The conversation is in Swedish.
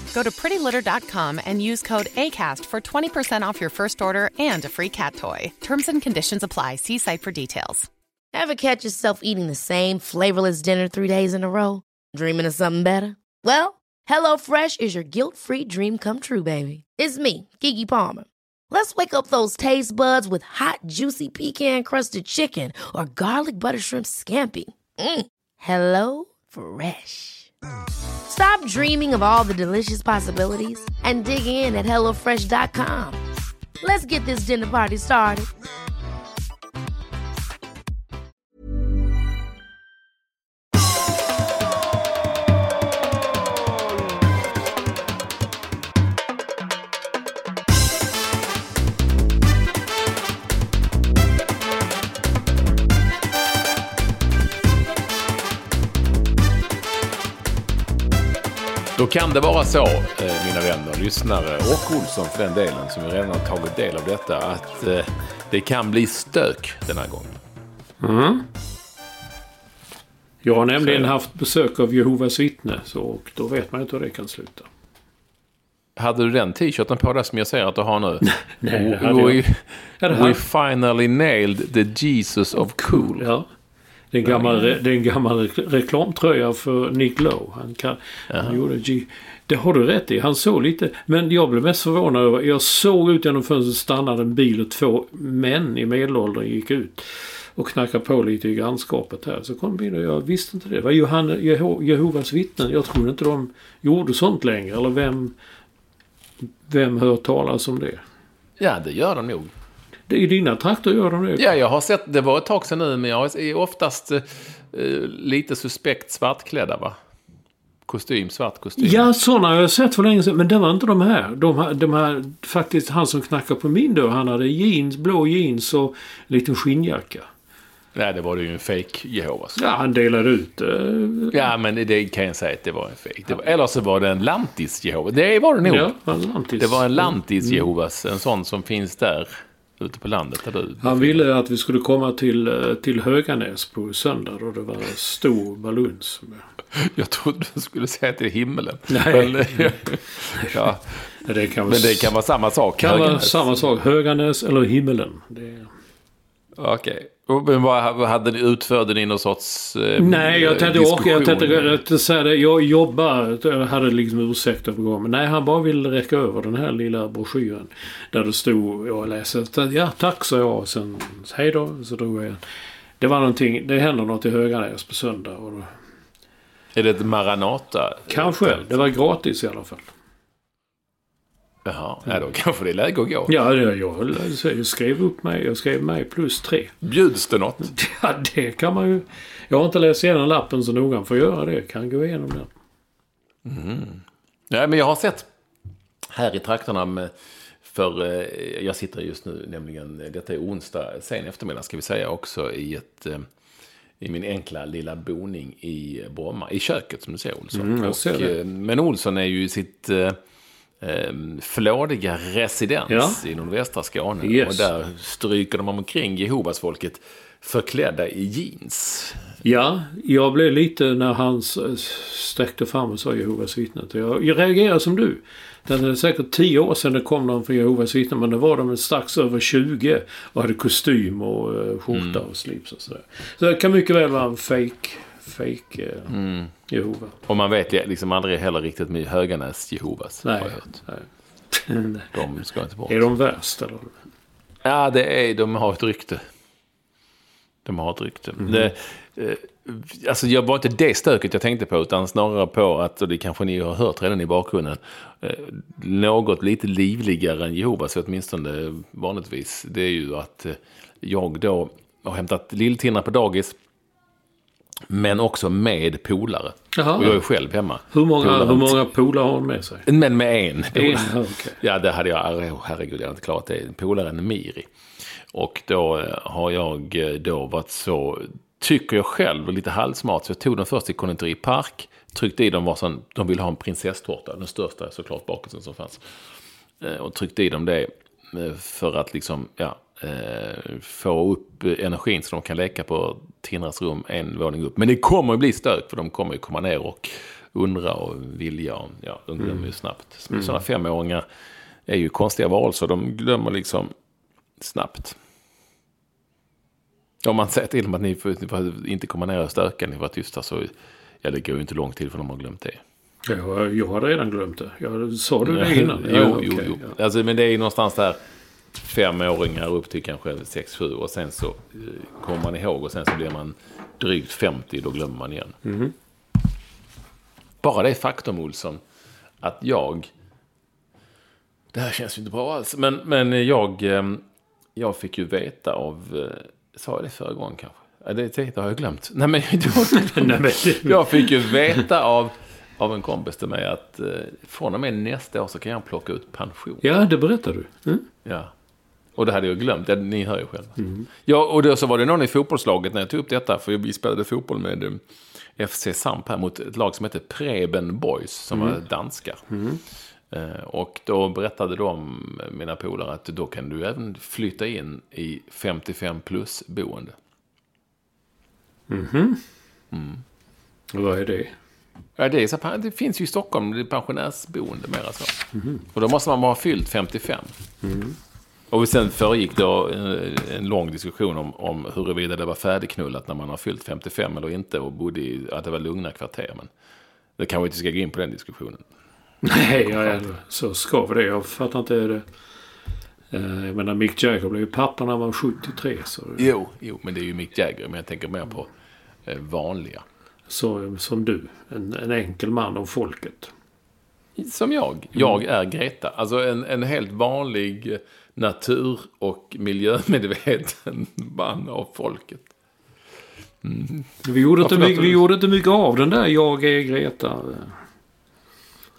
Go to prettylitter.com and use code ACAST for 20% off your first order and a free cat toy. Terms and conditions apply. See site for details. Ever catch yourself eating the same flavorless dinner three days in a row? Dreaming of something better? Well, HelloFresh is your guilt free dream come true, baby. It's me, Gigi Palmer. Let's wake up those taste buds with hot, juicy pecan crusted chicken or garlic butter shrimp scampi. Mm. Hello Fresh. Stop dreaming of all the delicious possibilities and dig in at HelloFresh.com. Let's get this dinner party started. Kan det vara så, eh, mina vänner, lyssnare och Olsson för den delen, som redan har tagit del av detta, att eh, det kan bli stök den här gången. Jag har nämligen Så- haft besök av Jehovas vittne, så, och då vet man inte hur det kan sluta. Hade du den t-shirten på dig som jag ser att du har nu? Nej, det hade we, jag. We finally nailed the Jesus of cool. Ja. Det är en gammal, det är en gammal re- reklamtröja för Nick Lowe. Han, kan, han gjorde G. Det har du rätt i. Han såg lite. Men jag blev mest förvånad över. Jag såg ut genom fönstret stannade en bil och två män i medelåldern gick ut. Och knackade på lite i grannskapet här. Så kom bilen och jag visste inte det. Det var Johanne, Jeho, Jehovas vittnen. Jag trodde inte de gjorde sånt längre. Eller vem, vem hör talas om det? Ja, det gör de nog. Det I dina trakter gör de det? Ja, jag har sett, det var ett tag sedan nu, men jag är oftast eh, lite suspekt svartklädda, va? Kostym, svart kostym. Ja, sådana har jag sett för länge sedan. Men det var inte de här. De här, de här faktiskt han som knackade på min dörr. Han hade jeans, blå jeans och en liten skinnjacka. Nej, det var det ju en fake Jehovas. Ja, han delade ut. eh, Ja, men det kan jag säga att det var en fake. Var, eller så var det en lantis Jehovas. Det var det nog. ja, lantis. Det var en lantis Jehovas, en sån som finns där ute på landet där du Han ville att vi skulle komma till, eh, till Höganäs på söndag då det var stor baluns. Jag trodde du skulle säga till himmelen. Nej. Men, ja, Det kan, vara, men det kan vara samma sak. kan vara Höganäs. samma sak. Höganäs eller himmelen. Det, Okej. Och Men vad hade ni, utförde ni någon sorts eh, Nej, jag tänkte åka. Jag tänkte att säga det. Jag jobbar. Jag hade liksom ursäkter på gång. Men nej, han bara ville räcka över den här lilla broschyren. Där det stod, jag läste. Ja, tack sa jag. Och sen hej då. Så drog jag igen. Det var någonting. Det händer något i Höganäs på söndag. Och då, Är det ett Maranata? kanske. Det var gratis i alla fall. Jaha, ja, då kanske det är läge att gå. Ja, jag, jag skrev upp mig. Jag skrev mig plus tre. Bjuds det något? Ja, det kan man ju. Jag har inte läst igenom lappen så noga. Får göra det. Kan gå igenom den. Nej, men jag har sett här i trakterna med, för eh, jag sitter just nu nämligen, detta är onsdag, sen eftermiddag ska vi säga också, i ett eh, i min enkla lilla boning i Bromma. I köket som du ser Olsson. Mm, ser Och, eh, Men Olsson är ju i sitt eh, eh, flådiga residens Ja. i nordvästra Skåne. Yes. Och där stryker de omkring Jehovas folket förklädda i jeans. Ja, jag blev lite när han sträckte fram och sa Jehovas vittnet. Jag, jag reagerade som du. Det är säkert tio år sedan det kom någon från Jehovas vittnen men då var de strax över 20 och hade kostym och uh, skjorta och slips och sådär. Så det kan mycket väl vara en fake, fake uh, Jehova. Och man vet liksom aldrig heller riktigt med Höganäs Jehovas. Nej. Har jag hört. nej. De ska inte bort. är de värst eller? Ja, det är, de har ett rykte. De har ett rykte. Det, eh, alltså, jag var inte det stöket jag tänkte på, utan snarare på att, och det kanske ni har hört redan i bakgrunden, eh, något lite livligare än Jehovas, åtminstone vanligtvis, det är ju att eh, jag då har hämtat lilltindrar på dagis, men också med polare. Och jag är själv hemma. Hur många, Polaren- hur många polare har hon med sig? Men med en. En, okej. Ja, det hade jag, oh, herregud, jag hade inte klarat det. Polaren Miri. Och då eh, har jag eh, då varit så, tycker jag själv, lite halvsmart. Så jag tog dem först till Konditori Park. Tryckte i dem varsin, de ville ha en prinsesstårta. Den största såklart bakelsen som fanns. Eh, Och tryckte i dem det för att liksom, ja, få upp energin så de kan leka på Tindras rum en våning upp. Men det kommer ju bli stök för de kommer ju komma ner och undra och vilja. Och, ja, de glömmer ju snabbt. Mm. Sådana femåringar är ju konstiga varelser. De glömmer liksom snabbt. Om man säger till dem att ni får, inte komma ner och stöka, ni får vara tysta så ja, det går ju inte lång tid för de har glömt det. Ja, jag har redan glömt det. Jag, sa du det innan? jo, Ja, jo, okej, jo. ja. Alltså, men det är ju någonstans där femåringar upp till kanske 6-7 och sen så eh, kommer man ihåg och sen så blir man drygt 50 då glömmer man igen. Mhm. Bara det faktum Olsson att jag det här känns ju inte bra alls. Men, men jag, eh, jag fick ju veta av, eh, sa jag det förra gången kanske? Ja, Det, det har jag glömt. Nej, men, jag fick ju veta av, av en kompis till mig att från och med nästa år så kan jag plocka ut pension. Ja, det berättar du. Mm. Ja. Och det hade jag glömt, ja, ni hör ju själva. Ja, och då så var det någon i fotbollslaget när jag tog upp detta, för vi spelade fotboll med eh, FC Samp här mot ett lag som heter Preben Boys, som var danskar. Eh, och då berättade de, mina polare, att då kan du även flytta in i 55 plus boende. Och Vad är det? Ja, det, är så, det finns ju i Stockholm, det är pensionärsboende mera så. Och då måste man ha fyllt 55. Och sen föregick då en, en lång diskussion om, om huruvida det var färdigknullat när man har fyllt 55 eller inte och bodde i, att det var lugna kvarter. Men det kanske inte ska gå in på den diskussionen. Nej, ja, ja, så ska vi det. Jag fattar inte det. Eh, Jag menar, Mick Jagger blev ju pappa när han var 73. Så, Jo, jo, men det är ju Mick Jagger, men jag tänker mer på eh, vanliga. så som du. En, en enkel man av folket. Som jag. Jag är Greta. Alltså en, en helt vanlig eh, natur och miljömedveten man av folket. Vi gjorde, inte mycket, vi gjorde inte mycket av den där Jag är Greta. eh,